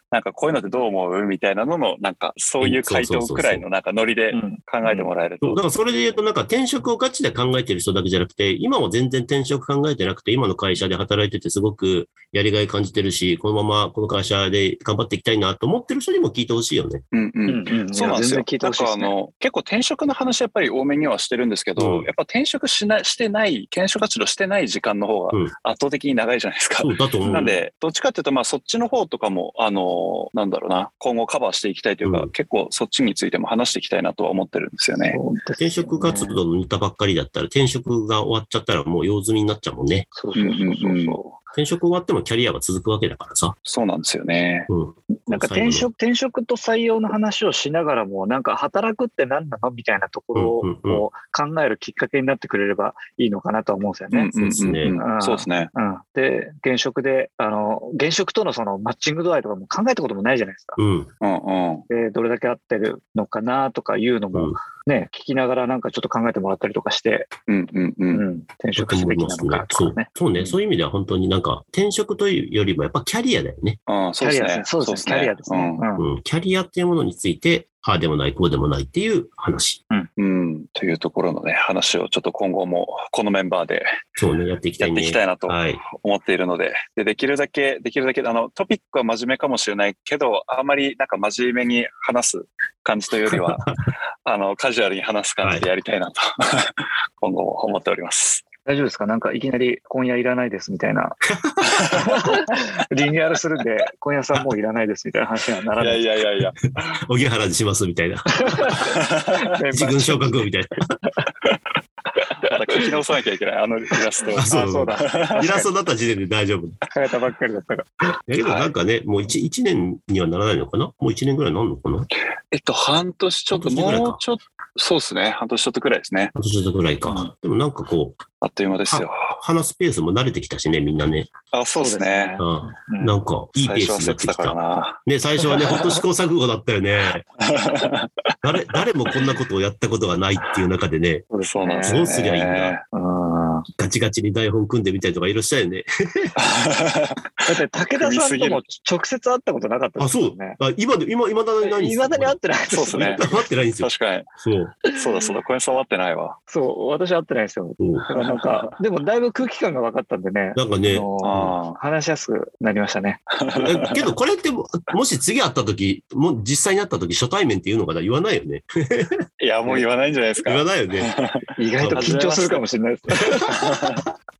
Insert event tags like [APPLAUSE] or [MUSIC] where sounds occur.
なんかこういうのってどう思うみたいなののなんかそういう回答くらいのなんかノリでうん考えてもらえるそうとだからそれで言うと、なんか転職をガチで考えてる人だけじゃなくて、今は全然転職考えてなくて、今の会社で働いててすごくやりがい感じてるし、このままこの会社で頑張っていきたいなと思ってる人にも聞いてほしいよね。うんううんんうんそうなんですよいや全然聞いてほしいですねなんかあの結構転職の話やっぱり多めにはしてるんですけど、うんやっぱ転職しなしてない転職活動してない時間の方がうん圧倒的に長いじゃないですか。そうだと思う。なんで、どっちかっていうと、まあ、そっちの方とかも、あのなんだろうな、今後カバーしていきたいというか、うん結構そっちについても話していきたいなとは思ってるんですよね。そうですよね転職活動の似たばっかりだったら、転職が終わっちゃったらもう用済みになっちゃうもんね。そうそうそうそう。うんうん転職終わってもキャリアは続くわけだからさ。そうなんですよね。うん。なんか転職転職と採用の話をしながらも、なんか働くって何なのみたいなところをうんうんうんこう考えるきっかけになってくれればいいのかなとは思うんですようんね。うんうんそうんそううですねですね。うんで、現職であの、現職とのそのマッチング度合いとかも考えたこともないじゃないですか。うん。うんうん。でどれだけ合ってるのかなとかいうのうんも、ね、聞きながらなんかちょっと考えてもらったりとかして、うんうんう。うんん、転職すべきなのかそとうかね。そうね、うんそういう意味では本当になんか転職というよりもやっぱキャリアだよね。うん、キそうャでリすアですねね。。そうですね。キャリアですね。うんうん、キャリアっていうものについて、ああでもない、こうでもないっていう話。うん。うん。というところのね、話をちょっと今後もこのメンバーでそうね、やっていきたやっいてね。いきたいなとはい。思っているので、でできるだけ、できるだけ、あの、トピックは真面目かもしれないけど、あんまりなんか真面目に話す感じというより [LAUGHS] は、あの、カジュアルに話す感じでやりたいな [LAUGHS] と、今後も思っております。大丈夫ですかなんかいきなり今夜いらないですみたいな。リニューアルするんで、今夜さんもういらないですみたいな話にはならいなやい。いやいや [LAUGHS] いや。荻原にしますみ [LAUGHS] たいな。メン自バー分昇格みたいまだ書き直さなきゃいけない、あのイラストあそうあ、そうだ。な。イラストトだった時点で大丈夫。だ変えたばっかりだったから。けどなんかね、もう 1, 一年にはならないのかなもう1年ぐらいになるのかなえっと、半年ちょっと、半年ぐらいかもうちょっと、そうですね、半年ちょっとくらいですね。あとちょっとぐらいか。でもなんかこう、あっという間ですよ。話すペースも慣れてきたしね、みんなね。あ、そうですね。うんうんなんか、いいペー最ス初は節になってきだからた。な。ね、最初はね、ほんと試行錯誤だったよね。誰、誰もこんなことをやったことがないっていう中でね、そうで [LAUGHS] すそうなんねですよ、ね。どうすりゃいいんだうんガチガチに台本組んでみたりとかいらっしゃるよね。 [LAUGHS] だって武田さんとも直接会ったことなかったあ、ですもそうんね。。あ今で、今、いまだにないんですいまだに会ってないそうですね [LAUGHS] 会ってないんですよ。確かそう。に。そうだそうだ、小林さんは会ってないわ。そう、私会ってないですよ。そうだからな [LAUGHS] んか、でもだいぶ空気感が分かったんでね。なんかねあ、あの話しやすくなりましたね。えけどこれっても、もし次会った時、もう実際に会った時、初対面っていうのかな言わないよね。あ。いや、もう言わないんじゃないですか。言わないよね。意外と緊張するかもしれないです。